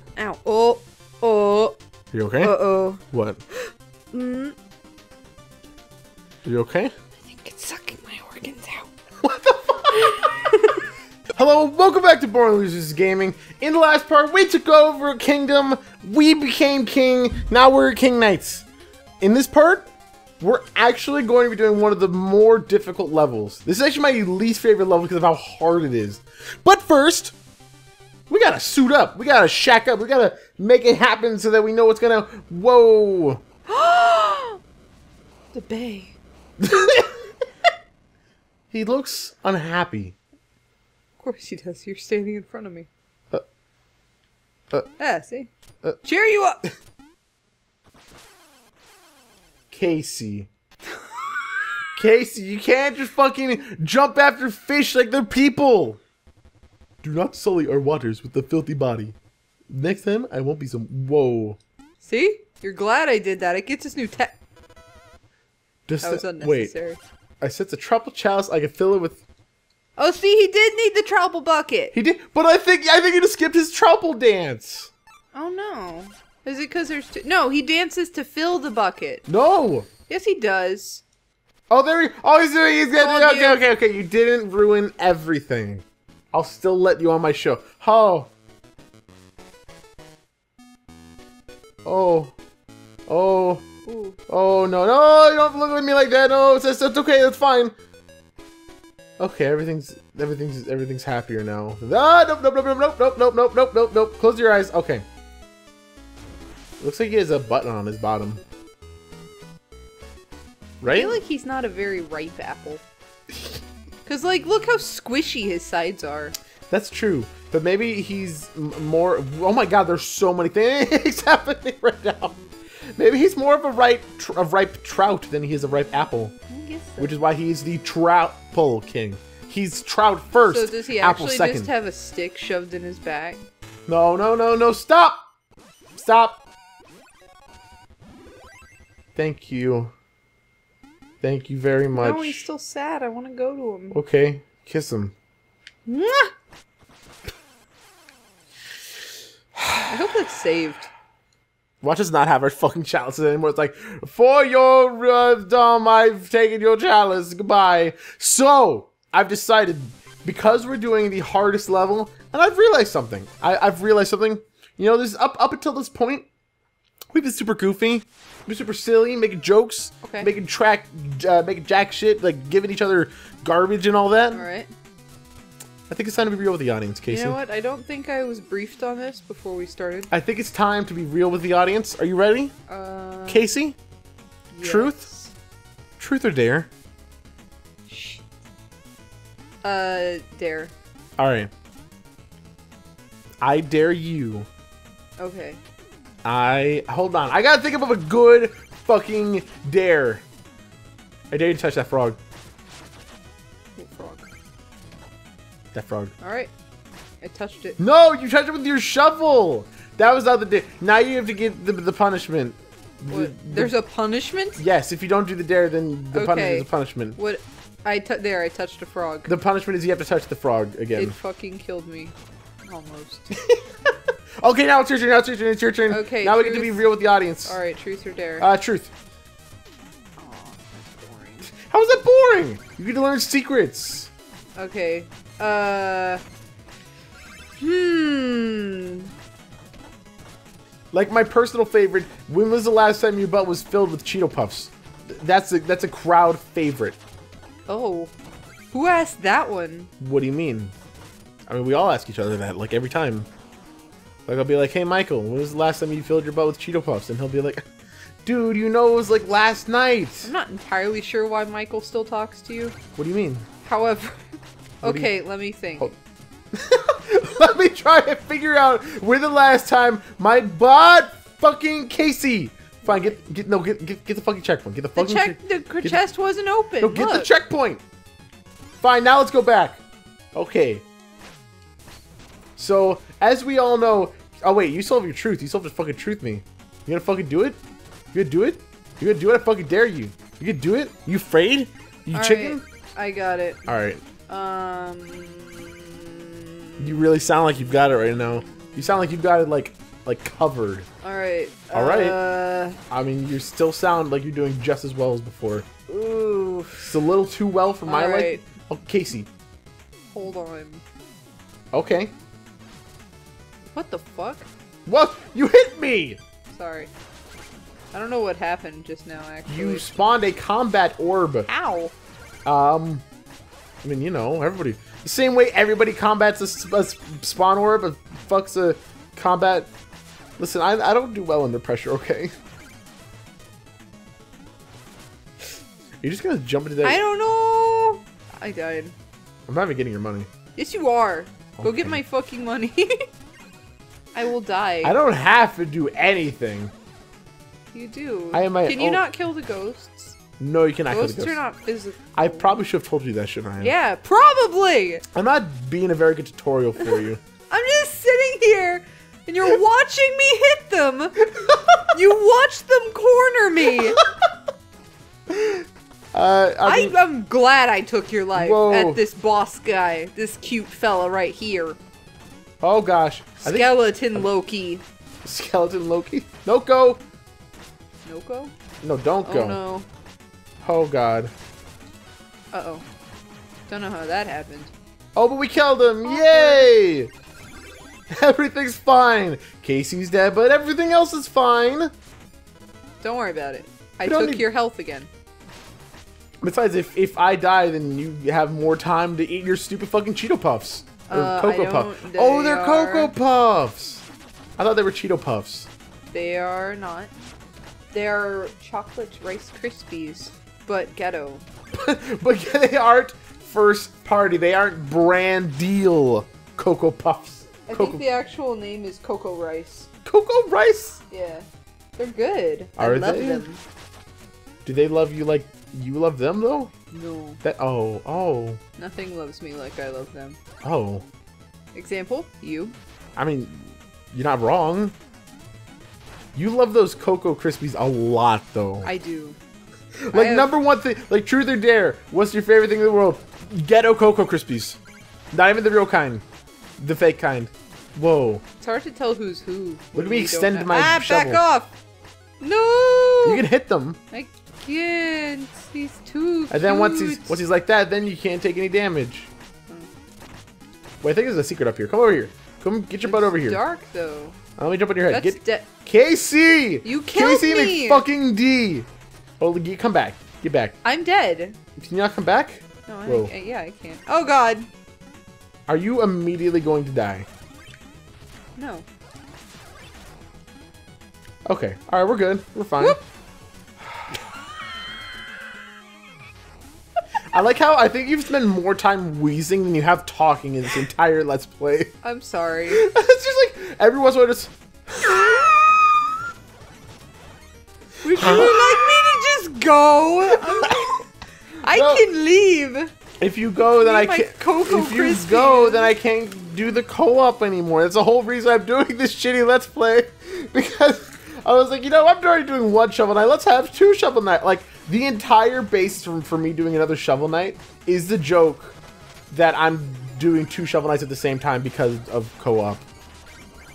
Ow. Oh. Oh. You okay? Uh-oh. What? Mm. You okay? I think it's sucking my organs out. What the fuck? Hello, welcome back to Born Losers Gaming. In the last part, we took over a kingdom, we became king, now we're king knights. In this part, we're actually going to be doing one of the more difficult levels. This is actually my least favorite level because of how hard it is. But first, we gotta suit up, we gotta shack up, we gotta make it happen so that we know what's gonna... Whoa! The bay. He looks unhappy. Of course he does. You're standing in front of me. Uh, uh, ah, see? uh. Cheer you up! Casey. Casey, you can't just fucking jump after fish like they're people. Do not sully our waters with the filthy body. Next time, I won't be some. Whoa. See? You're glad I did that. It gets us new tech. Just That was a- wait. I set the Troupple Chalice. I can fill it with. Oh, see, he did need the trouble bucket. He did, but I think I think he just skipped his truffle dance. Oh no. Is it because there's two? No, he dances to fill the bucket. No. Yes, he does. Oh, there he. Oh, he's doing. He's getting. Okay, okay, okay. You didn't ruin everything. I'll still let you on my show. Oh. Oh. Oh. Ooh. Oh no no! You don't look at me like that. No, it's, it's, it's okay. That's fine. Okay, everything's everything's everything's happier now. Ah, nope, nope, nope, nope, nope, nope, nope, nope, nope, nope, nope. Close your eyes. Okay. Looks like he has a button on his bottom. Right? I feel like he's not a very ripe apple. Cause like, look how squishy his sides are. That's true. But maybe he's m- more. Oh my God! There's so many things happening right now. Maybe he's more of a ripe, tr- a ripe trout than he is a ripe apple. So. which is why he's the trout pull king. He's trout first, so does he apple actually second. just have a stick shoved in his back? No, no, no, no! Stop! Stop! Thank you. Thank you very much. No, he's still sad. I want to go to him. Okay, kiss him. Mwah! I hope that's saved. Watch us not have our fucking chalices anymore. It's like, for your uh, dumb, I've taken your chalice. Goodbye. So, I've decided, because we're doing the hardest level, and I've realized something. I, I've realized something. You know, this up up until this point, we've been super goofy, been super silly, making jokes, Okay. making track, uh, making jack shit, like giving each other garbage and all that. All right. I think it's time to be real with the audience, Casey. You know what? I don't think I was briefed on this before we started. I think it's time to be real with the audience. Are you ready, Uh, Casey? Truth? Truth or dare? yes. Uh, dare. All right. I dare you. Okay. I hold on. I gotta think of a good fucking dare. I dare you to touch that frog. Frog. That frog. All right. I touched it. No, you touched it with your shovel. That was not the dare. Now you have to get the, the punishment. The- What? the- There's a punishment? yes. If you don't do the dare, then the punishment is a punishment. What? I t- there. I touched a frog. The punishment is you have to touch the frog again. It fucking killed me. Almost. Okay, now it's your turn. Now it's your turn. It's your turn. Okay, Now we get to be real with the audience. All right. Truth or dare? Uh, truth. Aw, that's boring. How is that boring? You get to learn secrets. Okay. Uh. Hmm. Like my personal favorite. When was the last time your butt was filled with Cheeto Puffs? That's a that's a crowd favorite. Oh. Who asked that one? What do you mean? I mean, we all ask each other that like every time. Like I'll be like, "Hey, Michael, when was the last time you filled your butt with Cheeto Puffs?" And he'll be like, "Dude, you know it was like last night." I'm not entirely sure why Michael still talks to you. What do you mean? However, do you- okay, let me think. Oh. Let me try and figure out when the last time my butt fucking Casey. Fine, get get no get get, get the fucking checkpoint. Get the the fucking check, the get- chest wasn't open. No, get the checkpoint. Fine, now let's go back. Okay. So, as we all know, oh wait, you still have your truth. You still have to fucking truth me. You gonna fucking do it? You gonna do it? You gonna do it? I fucking dare you. You gonna do it? You afraid? You All chicken? right, I got it. All right. Um. You really sound like you've got it right now. You sound like you've got it like like covered. All right. All right. Uh, I mean, you still sound like you're doing just as well as before. ooh. It's a little too well for my All like. Oh, Casey. Hold on. Okay. What the fuck? What? You hit me! Sorry. I don't know what happened just now. Actually. You spawned a combat orb. Ow. Um, I mean, you know, everybody. The same way everybody combats a, a spawn orb, and fucks a combat. Listen, I, I don't do well under pressure, okay? You're just gonna jump into that. I don't know. I died. I'm not even getting your money. Yes, you are. Go get my fucking money. I will die. I don't have to do anything. You do. I am my Can you own- not kill the ghosts? No, you cannot kill the Ghosts are not physical. I probably should have told you that, shouldn't I? Yeah, probably. I'm not being a very good tutorial for you. I'm just sitting here, and you're watching me hit them. you watch them corner me. Uh, I mean, I'm glad I took your life Whoa. at this boss guy, this cute fella right here. Oh gosh. I think Skeleton Loki. skeleton Loki. No go. Noko? No, don't Oh go. no. Oh god. Uh oh. Don't know how that happened. Oh, but we killed him! Yay! Everything's fine. Casey's dead, but everything else is fine. Don't worry about it. I took need- your health again. Besides, if if I die, then you have more time to eat your stupid fucking Cheeto Puffs. Or Uh, Cocoa Puffs. they Oh, they're Cocoa Puffs. I thought they were Cheeto Puffs. They are not. They are chocolate Rice Krispies, but ghetto. but they aren't first party. They aren't brand deal Cocoa Puffs. I Cocoa, think the actual name is Cocoa Rice. Cocoa Rice? Yeah. They're good. Are I love they? them. Do they love you like you love them though? No. That oh oh Nothing loves me like I love them. oh. Example, you. I mean, you're not wrong. You love those Cocoa Krispies a lot, though. I do. like have- number one thing, like Truth or Dare. What's your favorite thing in the world? Ghetto Cocoa Krispies. Not even the real kind, the fake kind. Whoa! It's hard to tell who's who. me we extend my ah, shovel. back off! No! You can hit them, I He's too and then once he's once he's like that, then you can't take any damage. Wait, I think there's a secret up here. Come over here. Come get your butt over here. dark though. Let me jump on your head. That's Get Casey. You killed Casey me! fucking D. Oh, come back. Get back. I'm dead. Can you not come back? No, I, Whoa. I- yeah, I can't. Oh god. Are you immediately going to die? No. Okay. All right, we're good. We're fine. Whoop. I like how I think you've spent more time wheezing than you have talking in this entire Let's Play. I'm sorry. it's just like every once in a while, just Would you like me to just go? I No. can leave. if you go, then I can't. Cocoa If you Krispies. go, then I can't do the co-op anymore. That's the whole reason I'm doing this shitty Let's Play because I was like, you know, I'm already doing one Shovel Knight. Let's have two Shovel Knight. Like the entire base for, for me doing another Shovel Knight is the joke that I'm doing two Shovel Knights at the same time because of co-op.